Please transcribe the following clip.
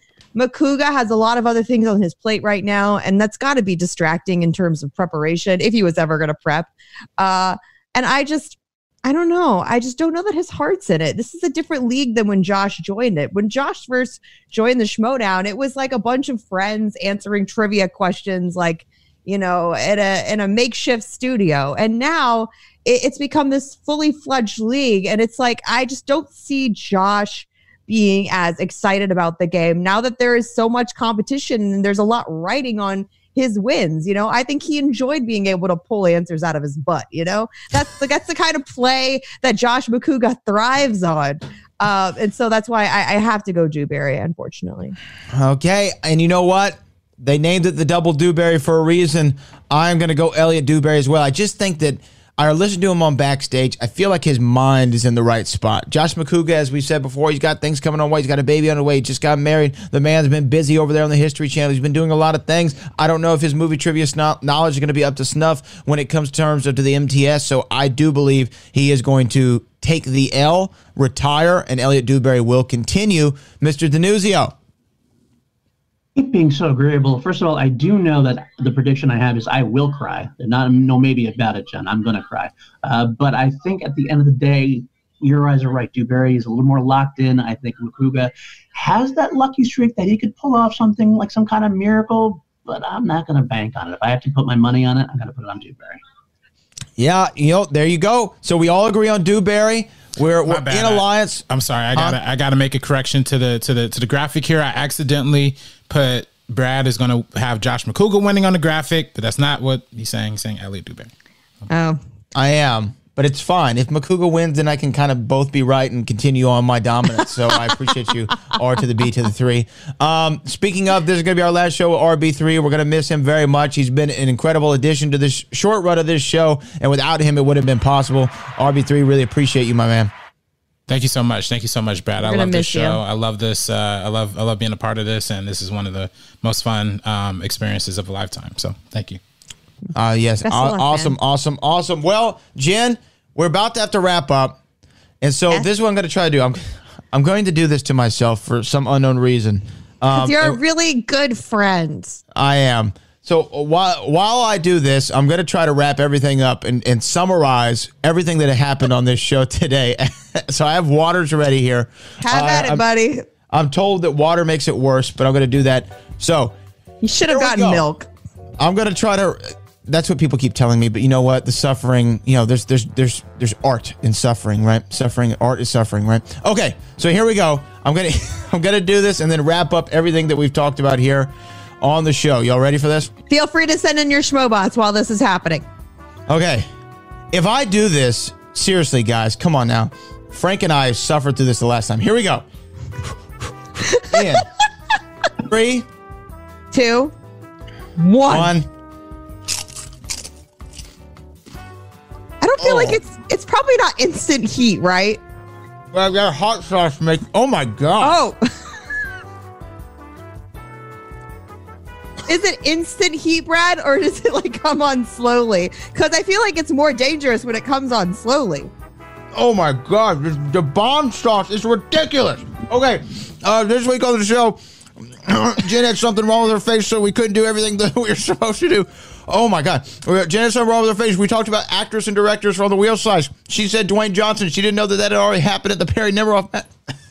Macuga has a lot of other things on his plate right now, and that's got to be distracting in terms of preparation if he was ever going to prep. Uh, and I just, I don't know. I just don't know that his heart's in it. This is a different league than when Josh joined it. When Josh first joined the Schmoedown, it was like a bunch of friends answering trivia questions, like you know, in a in a makeshift studio. And now it, it's become this fully fledged league, and it's like I just don't see Josh being as excited about the game now that there is so much competition and there's a lot riding on his wins. You know, I think he enjoyed being able to pull answers out of his butt. You know, that's the that's the kind of play that Josh Macuga thrives on. Uh, and so that's why I, I have to go Dewberry, unfortunately. Okay, and you know what? They named it the Double Dewberry for a reason. I'm going to go Elliot Dewberry as well. I just think that I listened to him on backstage. I feel like his mind is in the right spot. Josh Macuga, as we said before, he's got things coming on way. He's got a baby on the way. He just got married. The man's been busy over there on the History Channel. He's been doing a lot of things. I don't know if his movie trivia knowledge is going to be up to snuff when it comes terms of to the MTS. So I do believe he is going to take the L, retire, and Elliot Dewberry will continue. Mr. Denuzio. Being so agreeable. First of all, I do know that the prediction I have is I will cry. Not no maybe about it, Jen. I'm gonna cry. Uh, but I think at the end of the day, your eyes are right. Dewberry is a little more locked in. I think Macuga has that lucky streak that he could pull off something like some kind of miracle. But I'm not gonna bank on it. If I have to put my money on it, I'm gonna put it on Dewberry. Yeah, you know, there you go. So we all agree on Dewberry. We're, we're bad. in alliance. I'm sorry. I gotta I gotta make a correction to the to the to the graphic here. I accidentally put Brad is gonna have Josh Macuga winning on the graphic, but that's not what he's saying. He's saying Elliot Dewberry. Oh, I am, but it's fine. If Macuga wins, then I can kind of both be right and continue on my dominance. So I appreciate you. R to the B to the three. Um, speaking of, this is going to be our last show with RB3. We're going to miss him very much. He's been an incredible addition to this short run of this show, and without him, it wouldn't have been possible. RB3, really appreciate you, my man. Thank you so much. Thank you so much, Brad. We're I love this miss you. show. I love this. Uh, I love I love being a part of this, and this is one of the most fun um, experiences of a lifetime. So thank you. Uh, yes, Best of luck, awesome, man. awesome, awesome. Well, Jen, we're about to have to wrap up, and so this is what I'm going to try to do. I'm, I'm going to do this to myself for some unknown reason. Um, you're a and really good friend. I am. So uh, while while I do this, I'm going to try to wrap everything up and, and summarize everything that happened on this show today. so I have waters ready here. Have Uh, at it, I'm- buddy. I'm told that water makes it worse, but I'm going to do that. So You should have gotten go. milk. I'm gonna try to. That's what people keep telling me, but you know what? The suffering, you know, there's there's there's there's art in suffering, right? Suffering, art is suffering, right? Okay, so here we go. I'm gonna I'm gonna do this and then wrap up everything that we've talked about here on the show. Y'all ready for this? Feel free to send in your schmobots while this is happening. Okay, if I do this seriously, guys, come on now. Frank and I suffered through this the last time. Here we go. Three, two, one. one. Don't feel like it's it's probably not instant heat, right? Well, that hot sauce make. Oh my god. Oh. Is it instant heat, Brad, or does it like come on slowly? Because I feel like it's more dangerous when it comes on slowly. Oh my god, this, the bomb sauce is ridiculous. Okay, uh, this week on the show, Jen had something wrong with her face, so we couldn't do everything that we were supposed to do. Oh my god, We- Jen had something wrong with her face. We talked about actors and directors from the wheel size. She said Dwayne Johnson. She didn't know that that had already happened at the Perry Nemiroff.